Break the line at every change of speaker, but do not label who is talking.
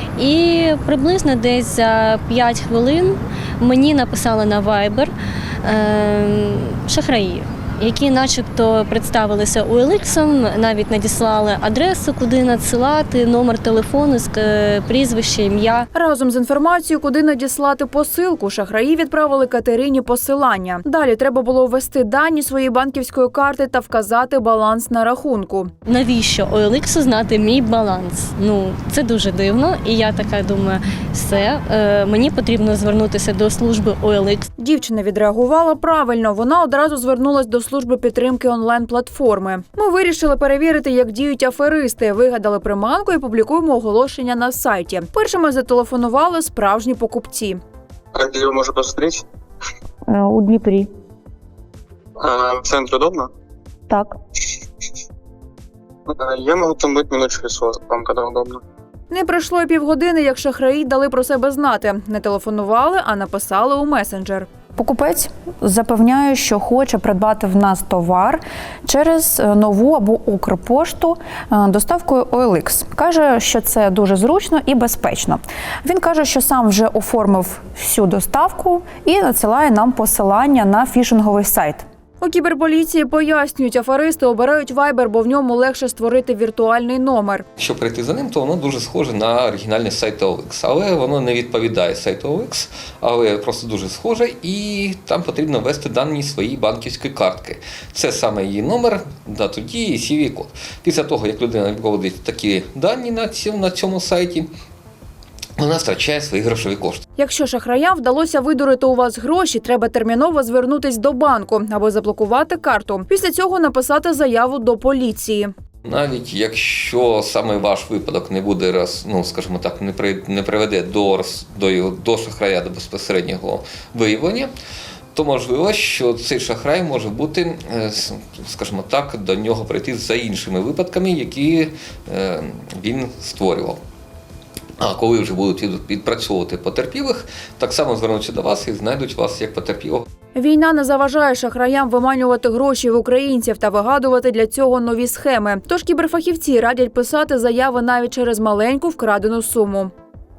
І приблизно десь за 5 хвилин мені написали на Viber е, шахраї, які начебто представилися OLX, навіть надіслали адресу, куди надсилати, номер телефону, е, прізвище, ім'я.
Разом з інформацією, куди надіслати посилку, шахраї відправили Катерині посилання. Далі треба було ввести дані своєї банківської карти та вказати баланс на рахунку.
Навіщо OLX знати мій баланс? Ну це дуже дивно. І я така думаю, все е, мені потрібно звернутися до служби OLX.
Дівчина відреагувала правильно. Вона одразу звернулась до служби підтримки онлайн-платформи. Ми вирішили перевірити, як діють аферисти. Вигадали приманку і публікуємо оголошення на сайті. Першими зателефонували справжні покупці.
А где его можно посмотреть?
У Дніпрі.
А, в центре удобно?
Так.
А, Я могу там быть минут через 40, вам когда удобно.
Не пройшло й півгодини, як шахраї дали про себе знати. Не телефонували, а написали у месенджер.
Покупець запевняє, що хоче придбати в нас товар через е, нову або Укрпошту е, доставкою OLX. Каже, що це дуже зручно і безпечно. Він каже, що сам вже оформив всю доставку і надсилає нам посилання на фішинговий сайт.
У кіберполіції пояснюють, аферисти обирають Viber, бо в ньому легше створити віртуальний номер.
Якщо прийти за ним, то воно дуже схоже на оригінальний сайт OLX. Але воно не відповідає сайту OLX, але просто дуже схоже, і там потрібно ввести дані своєї банківської картки. Це саме її номер, дату дії і cv код. Після того, як людина вводить такі дані на цьому сайті, вона втрачає свої грошові кошти.
Якщо шахраям вдалося видурити у вас гроші, треба терміново звернутись до банку або заблокувати карту. Після цього написати заяву до поліції.
Навіть якщо саме ваш випадок не буде роз, ну скажімо так, не при не приведе до роз- до, його- до шахрая до безпосереднього виявлення, то можливо, що цей шахрай може бути, е, скажімо так, до нього прийти за іншими випадками, які е, він створював. А коли вже будуть від- відпрацьовувати потерпілих, так само звернуться до вас і знайдуть вас як потерпілого.
Війна не заважає шахраям виманювати гроші в українців та вигадувати для цього нові схеми. Тож кіберфахівці радять писати заяви навіть через маленьку вкрадену суму.